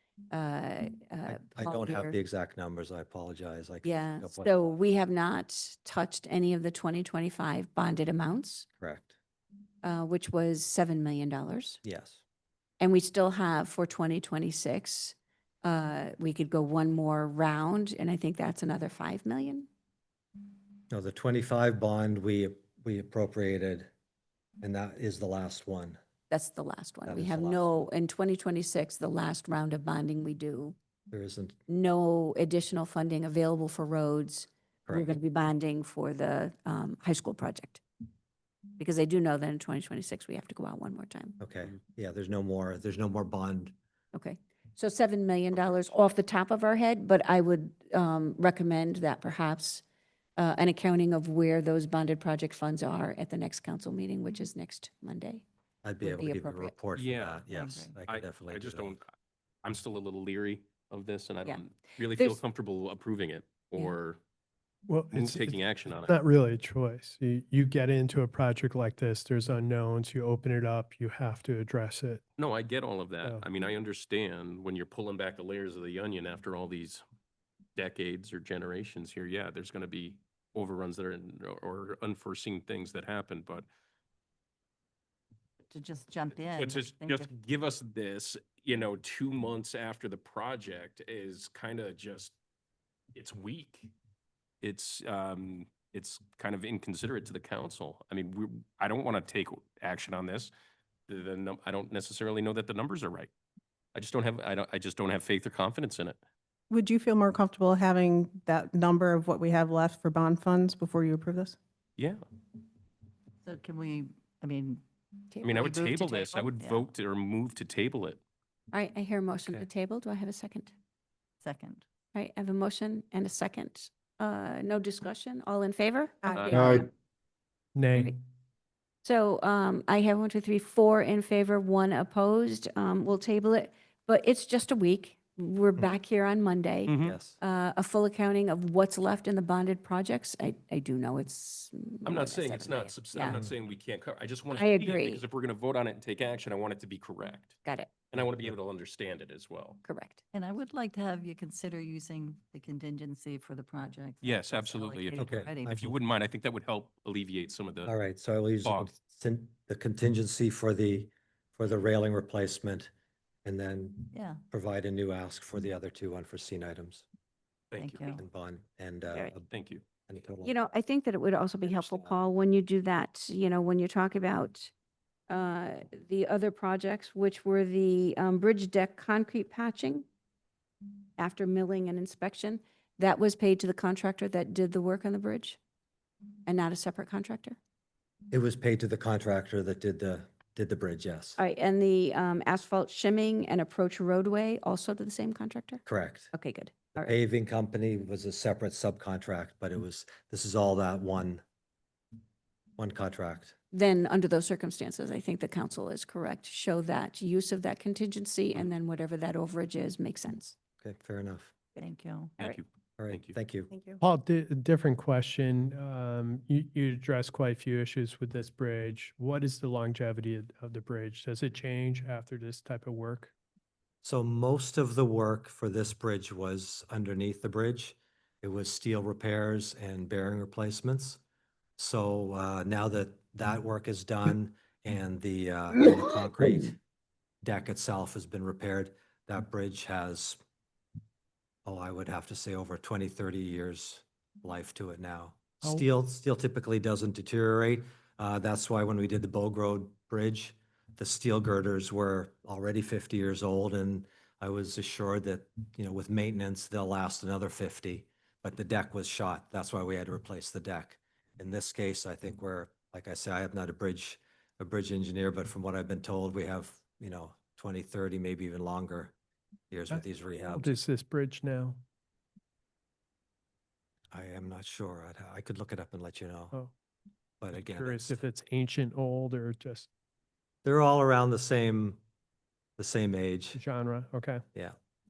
Uh, uh, Mm-hmm. I I Paul don't have the here. exact numbers. I apologize. I. couldn't Yeah, look up what- so we have not touched any of the 2025 bonded amounts, Correct. uh, which was $7 million. Yes. And we still have for 2026, uh, we could go one more round, and I think that's another 5 million. No, the twenty-five bond we, we appropriated, and that is the last one. That's the last one. That We is the have last no, in 2026, the last round of bonding we do, There isn't, no additional funding available for roads. We're correct. going to be bonding for the um, high school project. Because I do know that in 2026, we have to go out one more time. Okay, Mm-hmm. yeah, there's no more, there's no more bond. Okay. So $7 million off the top of our head, but I would um, recommend that perhaps uh, an accounting of where those bonded project funds are at the next council meeting, which is next Monday. I'd be Would able be to give you a appropriate. report for Yeah. that, yes. Okay. I I, could definitely I do just that. don't, I'm still a little leery of this and I Yeah. don't really feel There's- comfortable approving it Yeah. or Well, move- it's, taking it's action on it. not really a choice. You, you get into a project like this, there's unknowns, you open it up, you have to address it. No, I get all of that. Yeah. I mean, I understand when you're pulling back the layers of the onion after all these decades or generations here, yeah, there's going to be overruns that are, in- or unforeseen things that happen, but to just jump in. But I just, think just if- give us this, you know, two months after the project is kind of just, it's weak. It's, um, it's kind of inconsiderate to the council. I mean, we, I don't want to take action on this. The, the num- I don't necessarily know that the numbers are right. I just don't have, I don't, I just don't have faith or confidence in it. Would you feel more comfortable having that number of what we have left for bond funds before you approve this? Yeah, So can we, I mean. I mean, I we would move to table this. I would Yeah, vote to- or move to table it. All right, I hear a motion Okay. to table. Do I have a second? Second. All right, I have a motion and a second. Uh, no discussion. All in favor? Aye. Aye. Nay. So, um, I have one, two, three, four in favor, one opposed. Um, we'll table it, but it's just a week. Mm-hmm. We're back here on Monday. Mhm. Yes, Uh, a full accounting of what's left in the bonded projects. I, I do know it's. I'm more not than saying it's seven million. not, subs- I'm Yeah, not saying we can't cover, I just want to. I see it, agree. Because if we're going to vote on it and take action, I want it to be correct. got it. And I want to be able to understand it as well. Correct. And I would like to have you consider using the contingency for the project. that Yes, was absolutely. If- allocated Okay. already. If you wouldn't mind, I think that would help alleviate some of all the, right, so I will use the Bond. con- the contingency for the, for the railing replacement, and then Yeah, provide a new ask for Mm-hmm. the other two unforeseen items thank thank you. you. and bond and. uh, Alright. Thank you. and total. You know, I think that it would also be helpful, Understand. Paul, when you do that, you know, when you talk about uh, the other projects, which were the um, bridge deck concrete patching after milling and inspection, that was paid to the contractor that did the work on the bridge and not a separate contractor. It was paid to the contractor that did the, did the bridge, yes. All right, and the um, asphalt shimming and approach roadway also to the same contractor? Correct. Okay, good. The All right. Mm. paving company was a separate subcontract, but it was, this is all that one, one contract. Then, under those circumstances, I think the council is correct. Show that use of that contingency and then whatever that overage is makes sense. Okay, fair enough. thank you. Thank you. All right, Thank you. thank you. Thank you. Paul, di- different question. Um, you, you addressed quite a few issues with this bridge. What is the longevity of- of the bridge? Does it change after this type of work? So most of the work for this bridge was underneath the bridge. It was steel repairs and bearing replacements. So uh, now that that work is done and the uh, and the concrete deck itself has been repaired, that bridge has, oh, I would have to say over 20, 30 years life to it now. How- Steel, steel typically doesn't deteriorate. Uh, That's why when we did the Bogue Road Bridge, the steel girders were already 50 years old and I was assured that, you know, with maintenance, they'll last another 50. But the deck was shot. That's why we had to replace the deck. In this case, I think we're, like I say, I am not a bridge, a bridge engineer, but from what I've been told, we have, you know, 20, 30, maybe even longer years with Uh, these How rehabs. old is this bridge now? I am not sure. I'd, ha- I could look it up and let you know. Oh. But again, Curious it's- if it's ancient, old, or just they're all around the same, the same age. genre. Okay. Yeah.